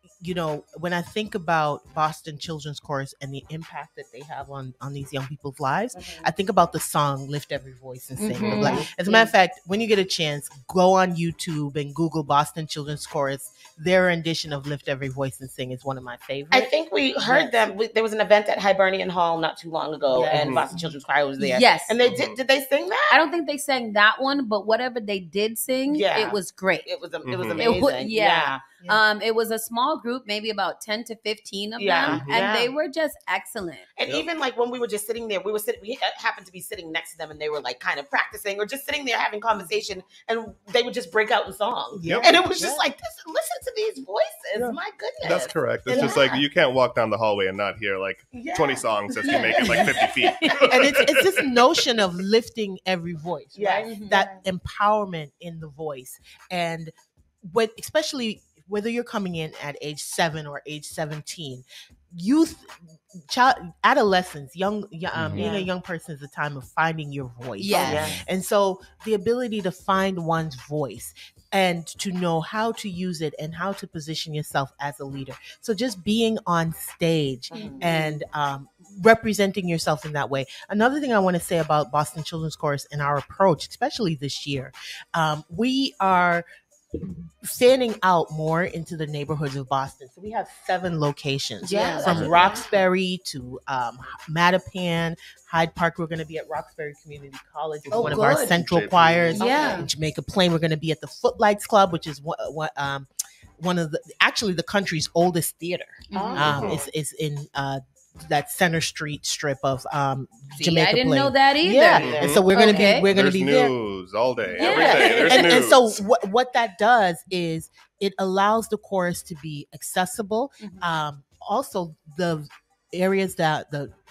you know, when I think about Boston Children's Chorus and the impact that they have on on these young people's lives, I think about the song "Lift Every Voice and Sing." the Mhm. Black- As a matter of fact, when you get a chance, go on YouTube and Google Boston Children's Chorus. Their rendition of "Lift Every Voice and Sing" is one of my favorites. I think we heard Yes. them. We, there was an event at Hibernian Hall not too long ago, Yes. and Boston Children's Choir was there. Yes. and they did. Did they sing that? I don't think they sang that one, but whatever they did sing, Yeah. it was great. It was. It was Mhm. It amazing. wa- yeah. Yeah. Um, it was a small group, maybe about ten to fifteen of Yeah. them, and Yeah. they were just excellent. And Yep. even like when we were just sitting there, we were sitting. We happened to be sitting next to them, and they were like kind of practicing or just sitting there having conversation, and they would just break out in song. Yep. And it was just Yeah. like, this, listen to these voices. Yeah. My goodness. That's correct. It's Yeah. just like you can't walk down the hallway and not hear like Yeah. 20 songs as you make it like 50 feet. and it's it's this notion of lifting every voice, Yes. right? That empowerment in the voice, and what especially whether you're coming in at age seven or age seventeen, youth, child, adolescence, young, y- um, Mhm. being a young person is a time of finding your voice. Yes. Yes. And so the ability to find one's voice and to know how to use it and how to position yourself as a leader. So just being on stage Mhm. and um, representing yourself in that way. Another thing I want to say about Boston Children's Chorus and our approach, especially this year, um, we are standing out more into the neighborhoods of Boston. So we have seven locations Yeah, from Roxbury to um, Mattapan, Hyde Park. We're going to be at Roxbury Community College. It's Oh, one of our central JP. choirs. Yeah. In Jamaica Plain, we're going to be at the Footlights Club, which is what, what um, one of the actually the country's oldest theater. Mhm. Um, Oh. is is in uh, that Center Street strip of um, See, Jamaica I didn't Plain. know that either. Yeah, Mhm. and so we're gonna Okay. be we're gonna There's be there. news all day, Yeah. every day. There's and, and so what what that does is it allows the chorus to be accessible. Mhm. Um, also, the areas that the